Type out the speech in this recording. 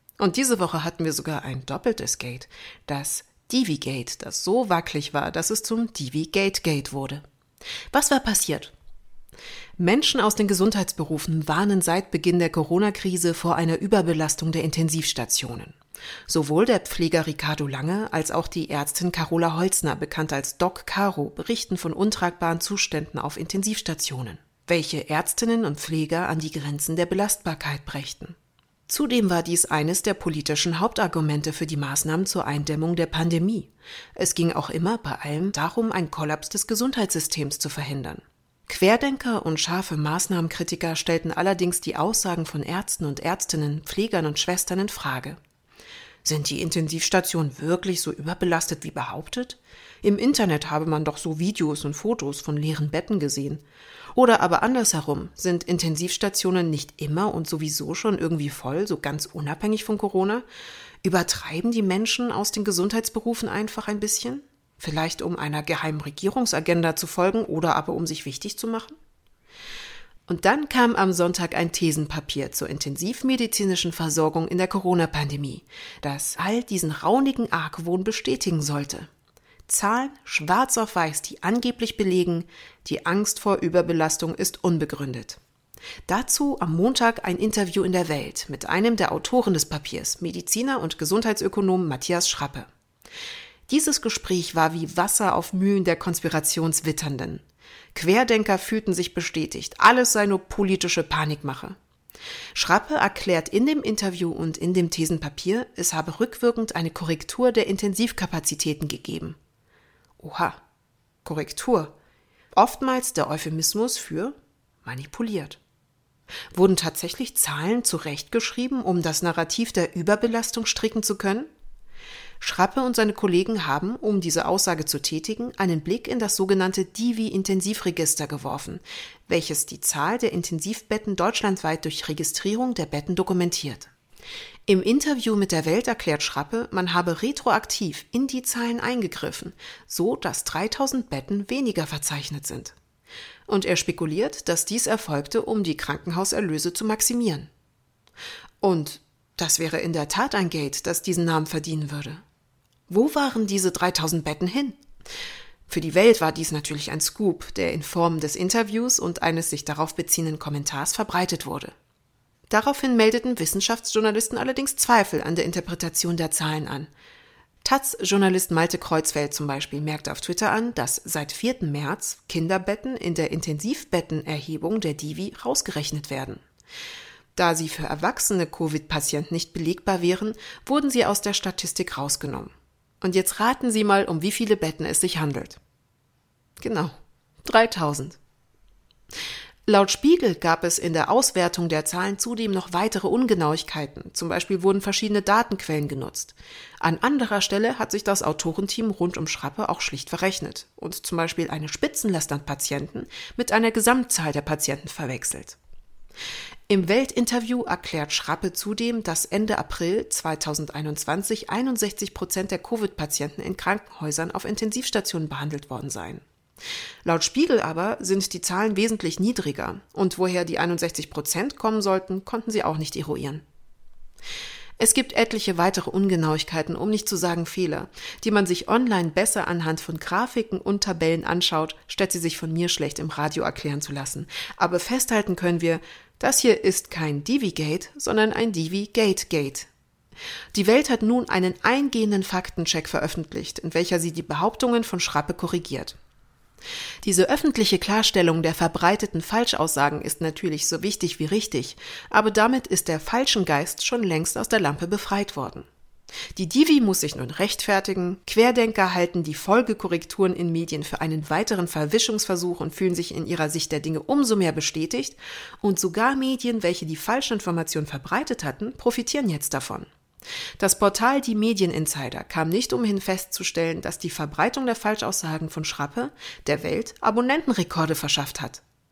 Und diese Woche hatten wir sogar ein doppeltes Gate, das Divi-Gate, das so wackelig war, dass es zum Divi-Gate-Gate wurde. Was war passiert? Menschen aus den Gesundheitsberufen warnen seit Beginn der Corona-Krise vor einer Überbelastung der Intensivstationen. Sowohl der Pfleger Ricardo Lange als auch die Ärztin Carola Holzner, bekannt als Doc Caro, berichten von untragbaren Zuständen auf Intensivstationen, welche Ärztinnen und Pfleger an die Grenzen der Belastbarkeit brächten. Zudem war dies eines der politischen Hauptargumente für die Maßnahmen zur Eindämmung der Pandemie. Es ging auch immer bei allem darum, einen Kollaps des Gesundheitssystems zu verhindern. Querdenker und scharfe Maßnahmenkritiker stellten allerdings die Aussagen von Ärzten und Ärztinnen, Pflegern und Schwestern in Frage. Sind die Intensivstationen wirklich so überbelastet wie behauptet? Im Internet habe man doch so Videos und Fotos von leeren Betten gesehen. Oder aber andersherum, sind Intensivstationen nicht immer und sowieso schon irgendwie voll, so ganz unabhängig von Corona? Übertreiben die Menschen aus den Gesundheitsberufen einfach ein bisschen? Vielleicht um einer geheimen Regierungsagenda zu folgen oder aber um sich wichtig zu machen? Und dann kam am Sonntag ein Thesenpapier zur intensivmedizinischen Versorgung in der Corona-Pandemie, das all diesen raunigen Argwohn bestätigen sollte. Zahlen schwarz auf weiß, die angeblich belegen, die Angst vor Überbelastung ist unbegründet. Dazu am Montag ein Interview in der Welt mit einem der Autoren des Papiers, Mediziner und Gesundheitsökonom Matthias Schrappe. Dieses Gespräch war wie Wasser auf Mühlen der Konspirationswitternden. Querdenker fühlten sich bestätigt, alles sei nur politische Panikmache. Schrappe erklärt in dem Interview und in dem Thesenpapier, es habe rückwirkend eine Korrektur der Intensivkapazitäten gegeben. Oha, Korrektur. Oftmals der Euphemismus für manipuliert. Wurden tatsächlich Zahlen zurechtgeschrieben, um das Narrativ der Überbelastung stricken zu können? Schrappe und seine Kollegen haben, um diese Aussage zu tätigen, einen Blick in das sogenannte Divi-Intensivregister geworfen, welches die Zahl der Intensivbetten deutschlandweit durch Registrierung der Betten dokumentiert. Im Interview mit der Welt erklärt Schrappe, man habe retroaktiv in die Zahlen eingegriffen, so dass 3000 Betten weniger verzeichnet sind. Und er spekuliert, dass dies erfolgte, um die Krankenhauserlöse zu maximieren. Und das wäre in der Tat ein Gate, das diesen Namen verdienen würde. Wo waren diese 3000 Betten hin? Für die Welt war dies natürlich ein Scoop, der in Form des Interviews und eines sich darauf beziehenden Kommentars verbreitet wurde. Daraufhin meldeten Wissenschaftsjournalisten allerdings Zweifel an der Interpretation der Zahlen an. Taz-Journalist Malte Kreuzfeld zum Beispiel merkte auf Twitter an, dass seit 4. März Kinderbetten in der Intensivbettenerhebung der Divi rausgerechnet werden. Da sie für erwachsene Covid-Patienten nicht belegbar wären, wurden sie aus der Statistik rausgenommen. Und jetzt raten Sie mal, um wie viele Betten es sich handelt. Genau, 3000. Laut Spiegel gab es in der Auswertung der Zahlen zudem noch weitere Ungenauigkeiten. Zum Beispiel wurden verschiedene Datenquellen genutzt. An anderer Stelle hat sich das Autorenteam rund um Schrappe auch schlicht verrechnet und zum Beispiel eine Spitzenlast an Patienten mit einer Gesamtzahl der Patienten verwechselt. Im Weltinterview erklärt Schrappe zudem, dass Ende April 2021 61 Prozent der Covid-Patienten in Krankenhäusern auf Intensivstationen behandelt worden seien. Laut Spiegel aber sind die Zahlen wesentlich niedriger und woher die 61 Prozent kommen sollten, konnten sie auch nicht eruieren. Es gibt etliche weitere Ungenauigkeiten, um nicht zu sagen Fehler, die man sich online besser anhand von Grafiken und Tabellen anschaut, statt sie sich von mir schlecht im Radio erklären zu lassen. Aber festhalten können wir, das hier ist kein Divi-Gate, sondern ein Divi-Gate-Gate. Die Welt hat nun einen eingehenden Faktencheck veröffentlicht, in welcher sie die Behauptungen von Schrappe korrigiert. Diese öffentliche Klarstellung der verbreiteten Falschaussagen ist natürlich so wichtig wie richtig, aber damit ist der falschen Geist schon längst aus der Lampe befreit worden. Die Divi muss sich nun rechtfertigen, Querdenker halten die Folgekorrekturen in Medien für einen weiteren Verwischungsversuch und fühlen sich in ihrer Sicht der Dinge umso mehr bestätigt, und sogar Medien, welche die falsche Information verbreitet hatten, profitieren jetzt davon. Das Portal Die Medieninsider kam nicht umhin festzustellen, dass die Verbreitung der Falschaussagen von Schrappe der Welt Abonnentenrekorde verschafft hat.